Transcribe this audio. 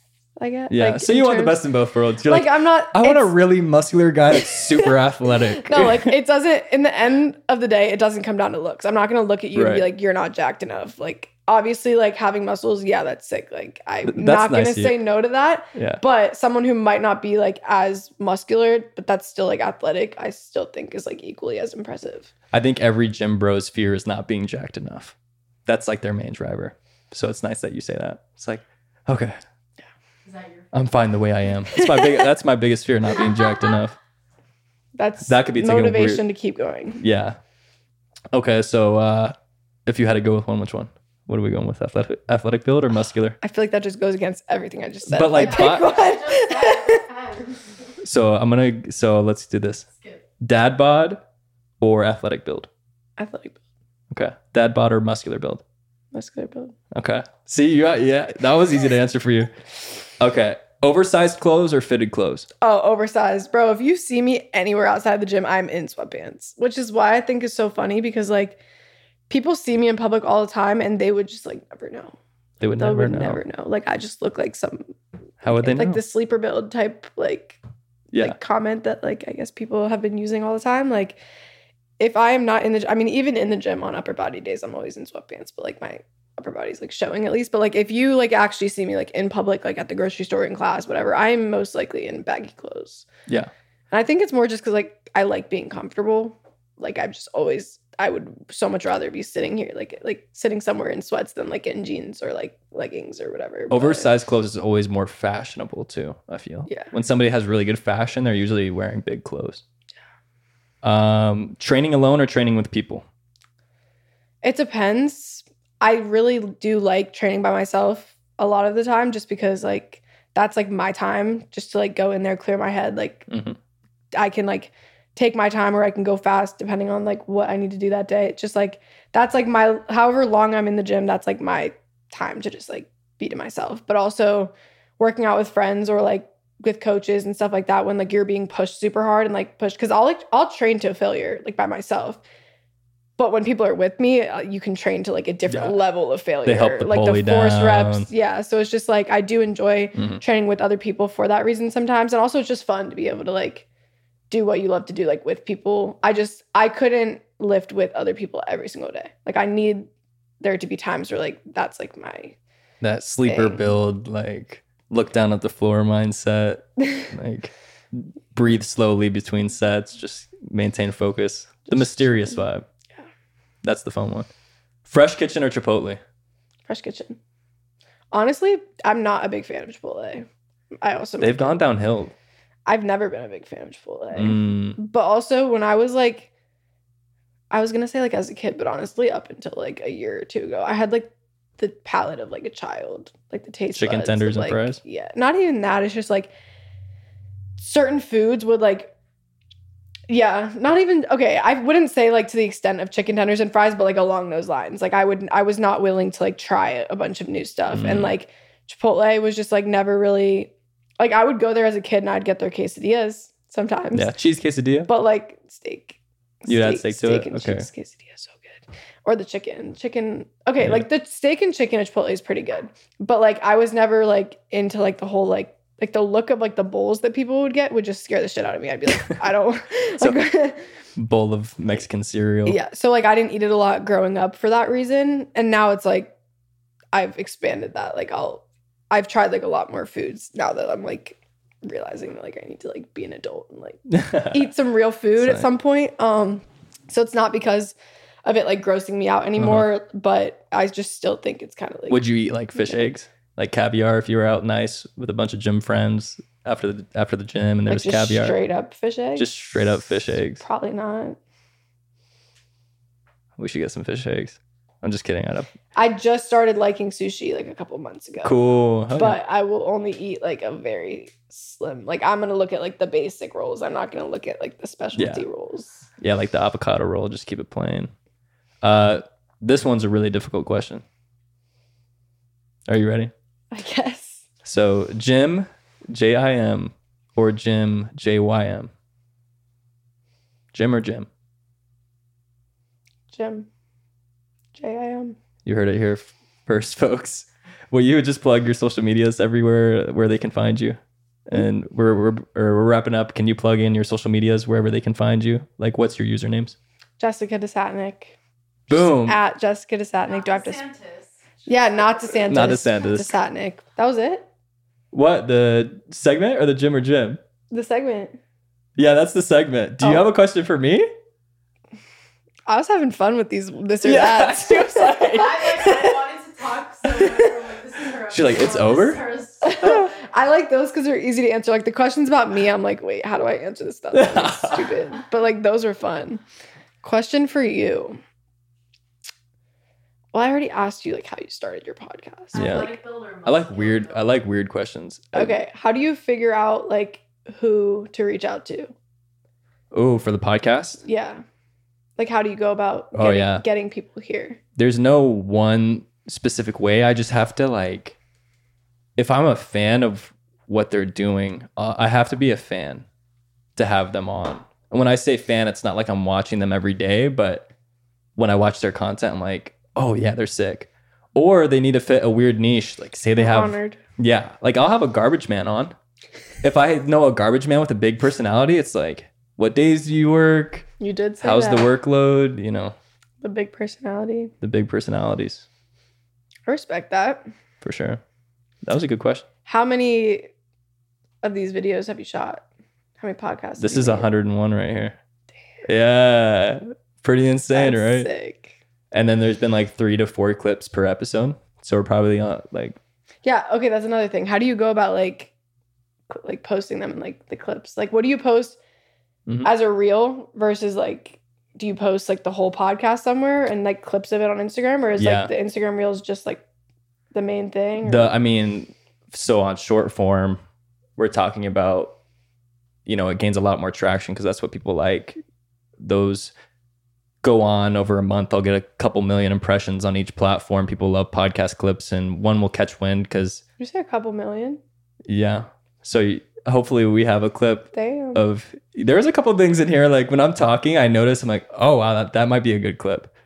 I guess. Yeah. Like, so in you want the best in both worlds. You're Like, like, I'm not. I want a really muscular guy that's super athletic. no, like it doesn't. In the end of the day, it doesn't come down to looks. I'm not gonna look at you and be like, "You're not jacked enough." Like, obviously, like having muscles, yeah, that's sick. Like, I'm Th- not that's gonna nice say no to that. yeah. But someone who might not be like as muscular, but that's still like athletic, I still think is like equally as impressive. I think every gym bro's fear is not being jacked enough. That's like their main driver. So it's nice that you say that. It's like, okay, Is that your I'm fine the way I am. That's my big. that's my biggest fear, not being jacked enough. That's That could be motivation to keep going. Yeah. Okay, so uh, if you had to go with one, which one? What are we going with? Athletic, athletic build or muscular? I feel like that just goes against everything I just said. But, like, I pick but- I just said one. So I'm gonna. So let's do this. Dad bod or athletic build? athletic build, Okay. Dad bod or muscular build? Muscular build. Okay. See, you got, yeah, that was easy to answer for you. Okay. Oversized clothes or fitted clothes? Oh, oversized. Bro, if you see me anywhere outside the gym, I'm in sweatpants, which is why I think is so funny because like people see me in public all the time and they would just like never know. They would They never would know. never know. Like I just look like some How would they know? like the sleeper build type like yeah. like comment that like I guess people have been using all the time. Like if I am not in the I mean even in the gym on upper body days I'm always in sweatpants, but like my upper body's like showing at least. But like if you like actually see me like in public, like at the grocery store in class, whatever, I'm most likely in baggy clothes. yeah. And I think it's more just because like I like being comfortable. Like I've just always I would so much rather be sitting here like like sitting somewhere in sweats than like in jeans or like leggings or whatever. But- Oversized clothes is always more fashionable too, I feel. Yeah. When somebody has really good fashion, they're usually wearing big clothes. Um, training alone or training with people? It depends. I really do like training by myself a lot of the time just because like that's like my time just to like go in there clear my head like Mhm. I can like take my time or I can go fast depending on like what I need to do that day. It's just like that's like my however long I'm in the gym that's like my time to just like be to myself. But also working out with friends or like with coaches and stuff like that when like you're being pushed super hard and like pushed cuz I'll like I'll train to a failure like by myself. But when people are with me, uh, you can train to like a different Yeah. level of failure. They help the like the force down. reps. Yeah. So it's just like I do enjoy Mhm. training with other people for that reason sometimes. And also it's just fun to be able to like do what you love to do like with people. I just I couldn't lift with other people every single day. Like I need there to be times where like that's like my That sleeper Thing. build, like look down at the floor mindset, like breathe slowly between sets, just maintain focus. The mysterious vibe. Yeah. That's the fun one. Fresh kitchen or Chipotle? fresh kitchen. Honestly, I'm not a big fan of Chipotle. I also They've gone downhill. I've never been a big fan of Chipotle. Mm, But also when I was like I was gonna say like as a kid, but honestly, up until like a year or two ago, I had like the palate of like a child, like the taste. Of chicken buds tenders and like- fries? Yeah, not even that. It's just like certain foods would like. Yeah, not even okay. I wouldn't say like to the extent of chicken tenders and fries, but like along those lines. Like I would, I was not willing to like try a bunch of new stuff, Mm. and like Chipotle was just like never really. Like I would go there as a kid and I'd get their quesadillas sometimes. yeah, cheese quesadilla. But like steak. You'd add steak to it? and Okay. cheese quesadilla so. Or the chicken. Chicken. Okay, Yeah. like the steak and chicken at Chipotle is pretty good. But like I was never like into like the whole like like the look of like the bowls that people would get would just scare the shit out of me. I'd be like, I don't So- like Bowl of Mexican cereal. Yeah. So like I didn't eat it a lot growing up for that reason. And now it's like I've expanded that. Like I'll I've tried like a lot more foods now that I'm like realizing that like I need to like be an adult and like eat some real food at some point. Um, so it's not because of it like grossing me out uh-huh. anymore, but I just still think it's kind of like Would you eat like fish Yeah. eggs, like caviar, if you were out nice with a bunch of gym friends after the after the gym and there like just caviar? straight up fish eggs. Just straight up fish eggs. Probably not. We should get some fish eggs. I'm just kidding. I don't. I just started liking sushi like a couple months ago. Cool. Yeah. But I will only eat like a very slim. Like I'm gonna look at like the basic rolls. I'm not gonna look at like the specialty rolls. Yeah, like the avocado roll, just keep it plain. Uh, this one's a really difficult question. Are you ready? I guess. So, Jim, J I M, or Jim, J Y M? Jim or Jim? Jim. J I M. You heard it here first, folks. Will you just plug your social medias everywhere where they can find you? And we're, we're, or we're wrapping up. Can you plug in your social medias wherever they can find you? Like, what's your usernames? Jessica Desatnick. Boom. At Jessica Desatnick. Do I have to? DeSantis. Yeah, not DeSantis. Not DeSantis. Desatnick. That was it. What? The segment or the Jim or Jim? The segment. Yeah, that's the segment. Do you Oh. have a question for me? I was having fun with these this or Yeah, that. she was like- I, like, I wanted to talk so much. Like, oh, this is her She's like, "It's episode. over?" This is hers. I like those because they're easy to answer. Like the questions about me, I'm like, wait, how do I answer this stuff? That's stupid. But like those are fun. Question for you. Well, I already asked you like how you started your podcast. Yeah. Like, builder, I like weird. I like weird questions. I- okay, how do you figure out like who to reach out to? Oh, for the podcast, Yeah. Like how do you go about Oh, getting, yeah. getting people here? there's no one specific way. I just have to like, if I'm a fan of what they're doing, uh, I have to be a fan to have them on. And when I say fan, it's not like I'm watching them every day, but when I watch their content, I'm like, oh yeah, they're sick. Or they need to fit a weird niche. Like say they have Honored. Yeah, like I'll have a garbage man on. If I know a garbage man with a big personality, it's like, what days do you work? You did say How's that. the workload? You know, The big personality. the big personalities I respect that. for sure. That was a good question. How many of these videos have you shot? How many podcasts? This is made? 101 right here. Yeah, pretty insane, That's right? Sick. And then there's been like three to four clips per episode, so we're probably on like Yeah. Okay. That's another thing. How do you go about like, like posting them in like the clips? Like, what do you post Mhm. as a reel versus like, do you post like the whole podcast somewhere and like clips of it on Instagram, or is Yeah. like the Instagram reels just like the main thing? or- the i mean so on short form we're talking about you know it gains a lot more traction because that's what people like those go on over a month i'll get a couple million impressions on each platform people love podcast clips and one will catch wind because you say a couple million? yeah so hopefully we have a clip Damn. of there's a couple things in here like when i'm talking i notice i'm like oh wow that, that might be a good clip